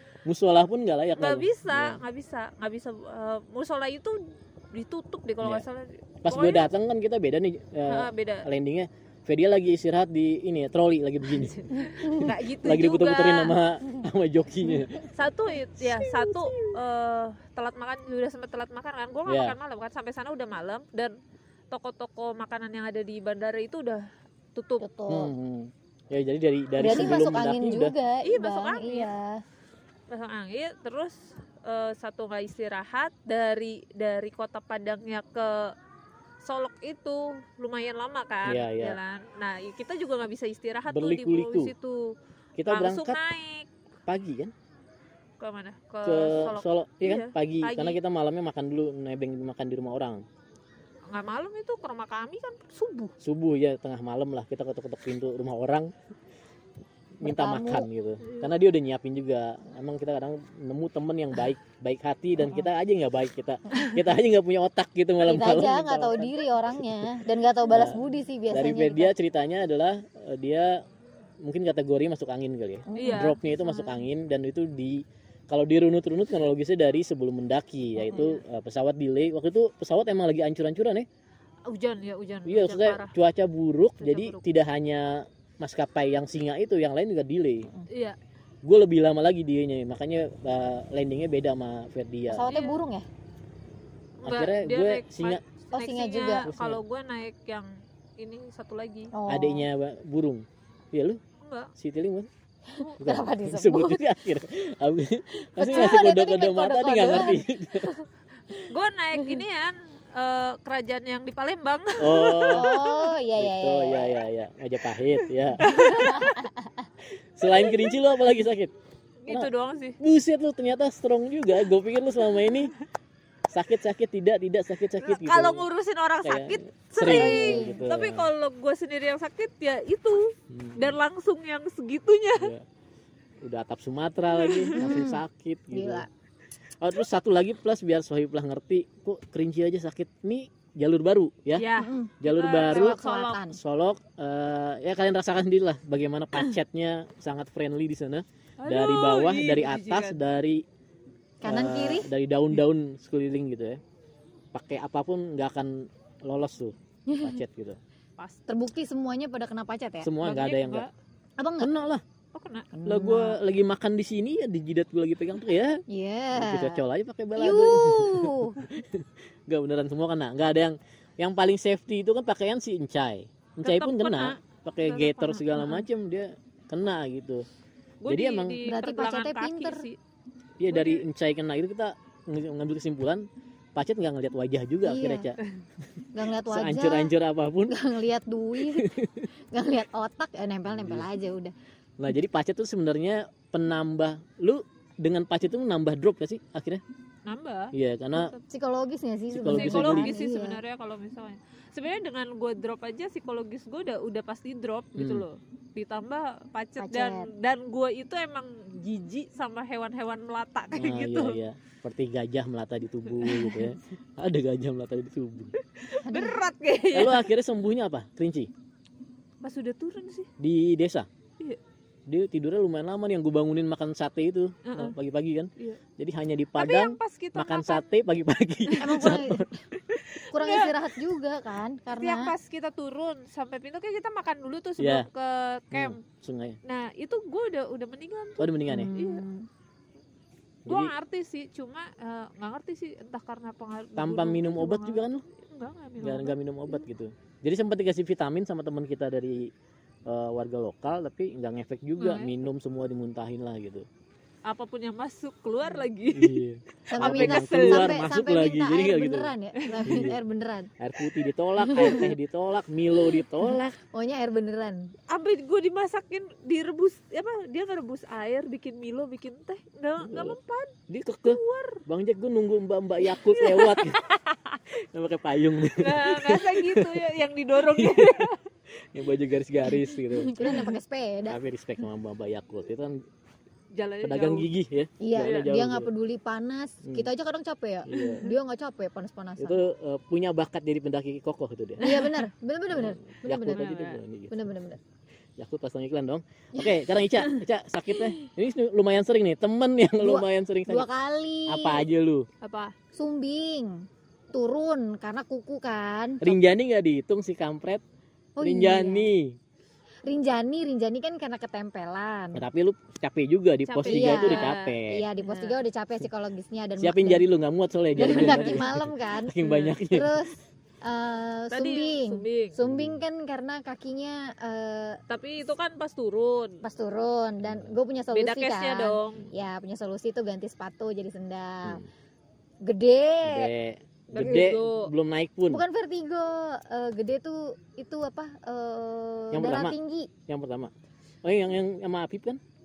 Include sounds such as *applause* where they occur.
Musola pun nggak layak. nggak bisa Iya. nggak bisa nggak bisa eh, musola itu ditutup deh kalau Iya. nggak salah Pas gue datang kan kita beda nih eh, Ah, beda landingnya. Fedia lagi istirahat di ini ya, troli lagi begini. nggak gitu lagi juga diputer-puterin sama sama jokinya. satu ya satu eh, telat makan udah sempet telat makan kan gue nggak Iya. makan malam kan sampai sana udah malam dan toko-toko makanan yang ada di bandara itu udah tutup betul Hmm. Ya jadi dari dari berarti sebelum masuk angin juga udah Iya, Bang. masuk angin. iya pasang angin terus eh, satu nggak istirahat dari dari kota Padangnya ke Solok itu lumayan lama kan Iya, iya. jalan. Nah kita juga nggak bisa istirahat tuh di pulau situ. kita Langsung berangkat naik pagi kan ke mana? Ke, ke Solok. Solo, iya kan Iya, pagi. pagi. karena kita malamnya makan dulu nebeng makan di rumah orang. Nggak malam itu ke rumah kami kan subuh. subuh ya tengah malam lah kita ketuk-ketuk pintu rumah orang minta Bertamu. makan gitu. Karena dia udah nyiapin juga. Emang kita kadang nemu temen yang baik baik hati dan kita aja nggak baik. Kita kita aja nggak punya otak gitu kita malam-malam aja minta nggak tahu diri orangnya dan nggak tahu balas Nah, budi sih biasanya dari kita. dia ceritanya adalah eh, dia mungkin kategori masuk angin kali ya. Iya. dropnya itu masuk angin dan itu di kalau dirunut-runut kronologisnya dari sebelum mendaki yaitu eh, pesawat delay. Waktu itu pesawat emang lagi ancur-ancuran ya? Hujan ya hujan. Iya, hujan cuaca buruk, Cuaca jadi buruk. tidak hanya maskapai yang singa itu, yang lain juga delay. Iya. Gue lebih lama lagi dianya, makanya uh, landingnya beda sama Ferdia. pesawatnya Iya. burung ya Enggak, Akhirnya dia gue naik singa, naik Oh, singa juga. Kalau gue naik yang ini satu lagi. oh. adiknya burung. Iya lu, Enggak. si Tiling *laughs* bukan? Kenapa disebut? Di akhir. Abis- Masih ngasih tadi kode-kode mata nih kode-kode. nggak ngerti. Gue naik *laughs* ini kan eh, kerajaan yang di Palembang. Oh, oh iya iya gitu, iya ya ya ya. Majapahit, ya. Selain kerinci lu apa lagi sakit? Itu doang sih. Buset lu ternyata strong juga. Gue pikir lu selama ini sakit sakit tidak tidak sakit sakit gitu. Kalau ngurusin orang Kayak sakit sering, sering. gitu. Tapi kalau gue sendiri yang sakit ya itu Hmm, dan langsung yang segitunya. iya. udah atap Sumatera lagi langsung sakit gitu. Gila. Oh, terus satu lagi plus biar Sohib lah ngerti kok kerinci aja sakit. Ini jalur baru ya. Ya. Jalur Eh, baru Solok. Solok eh, ya kalian rasakan sendiri lah bagaimana pacetnya sangat friendly di sana. dari bawah, ih, dari jijikan. atas, dari kanan eh, kiri dari daun-daun sekeliling gitu ya. Pakai apa pun nggak akan lolos tuh *laughs* pacet gitu. Pas. terbukti semuanya pada kena pacet ya Semua nggak ada yang nggak apa enggak kena lah. Oh kena. Lah gue lagi makan di sini ya di jidat gue lagi pegang tuh ya. Iya. Kita col aja pakai balado. *laughs* Gak beneran semua kena. Nggak ada yang yang paling safety itu kan pakaian si Encai. Encai Tetep pun kena. Pakai Tetep gator kena. segala macam dia kena gitu. Gua Jadi di, emang- di Berarti pacetnya pinter. sih. Iya dari Encai kena itu kita ng- ngambil kesimpulan pacet nggak ngeliat wajah juga Iya. akhirnya Ca. *laughs* Gak ngeliat wajah Seancur-ancur apa pun. Gak ngeliat duit *laughs* Gak ngeliat otak ya nempel-nempel Iya. aja udah Nah jadi pacet tuh sebenarnya penambah lu dengan pacet itu menambah drop gak sih akhirnya? Nambah. Iya karena Psikologis gak sih Psikologis Psikologis sih Iya. sebenarnya kalau misalnya. sebenarnya dengan gue drop aja psikologis gue udah udah pasti drop gitu Hmm. loh ditambah pacet, Pacet. dan dan gue itu emang jijik sama hewan-hewan melata kayak Nah, gitu iya, iya. seperti gajah melata di tubuh *laughs* gitu ya ada gajah melata di tubuh berat Eh, kayaknya lu akhirnya sembuhnya apa kerinci pas udah turun sih di desa Iya. Dia tidurnya lumayan lama nih yang gue bangunin makan sate itu. Eh, pagi-pagi kan. Iya. jadi hanya di Padang pas kita makan makan, sate pagi-pagi. *laughs* Emang kurang kurang istirahat juga kan yang karena pas kita turun sampai pintu kayak kita makan dulu tuh sebelum Iya. ke camp. sungai. Nah itu gue udah udah mendingan oh udah mendingan ya? Iya. Hmm. gue ngerti sih cuma eh, nggak ngerti sih entah karena pengaruh tanpa gunung minum obat juga kan lu? ngerti. enggak enggak minum nggak obat. nggak minum obat gitu. Jadi sempat dikasih vitamin sama teman kita dari eh, warga lokal tapi nggak ngefek juga Nggak ngefek. minum semua dimuntahin lah gitu. Apa pun yang masuk keluar lagi. Iya. *laughs* Sampai minta yang keluar, sampai, masuk sampai lagi. minta Jadi air gitu. beneran ya? Sampai Iya. air beneran. Air putih ditolak air teh ditolak Milo ditolak. Pokoknya air beneran. Sampai gue dimasakin direbus apa dia ngerebus air bikin milo bikin teh nggak nggak Iya. mempan. Dia kekeh. Bang Jack gue nunggu mbak mbak Yakult lewat. *laughs* Yang pakai payung. Nggak nggak gitu ya yang didorong *laughs* yang baju garis-garis gitu. *laughs* Kira yang pakai sepeda. Tapi respect sama mbak mbak Yakult itu kan jalannya pedagang jauh. gigih ya. Iya Jalannya jauh dia gitu. nggak peduli panas. Hmm. kita aja kadang capek ya. Iya. *laughs* dia nggak capek panas-panasan. Itu eh, punya bakat jadi pendaki kokoh itu dia. Iya benar. Benar benar benar. *laughs* Benar Yakult benar. Benar. gitu. benar benar benar. Yakult pasang iklan dong. Oke sekarang Ica. Ica sakitnya. Ini lumayan sering nih. Temen yang Dua- lumayan sering dua sakit kali. Apa aja lu? Apa? Sumbing. Turun karena kuku kan. Rinjani nggak dihitung si kampret Oh, Rinjani. Rinjani Rinjani kan karena ketempelan. Ya, tapi lu capek juga di pos Capek. 3 Iya. itu udah capek. Iya di pos Nah. tiga udah capek psikologisnya dan siapin jari lu nggak muat soalnya jari tadi. malam kan. Saking banyaknya. terus eh, tadi sumbing. sumbing. Sumbing kan karena kakinya eh, tapi itu kan pas turun. pas turun dan gue punya solusi beda case nya kan. dong. Ya punya solusi tuh ganti sepatu jadi sendal. Hmm. gede. Gede gede Vertigo. belum naik pun. Bukan vertigo eh, gede tuh itu apa eh, Yang darah pertama? tinggi. Yang pertama. Oh yang yang sama Apip kan?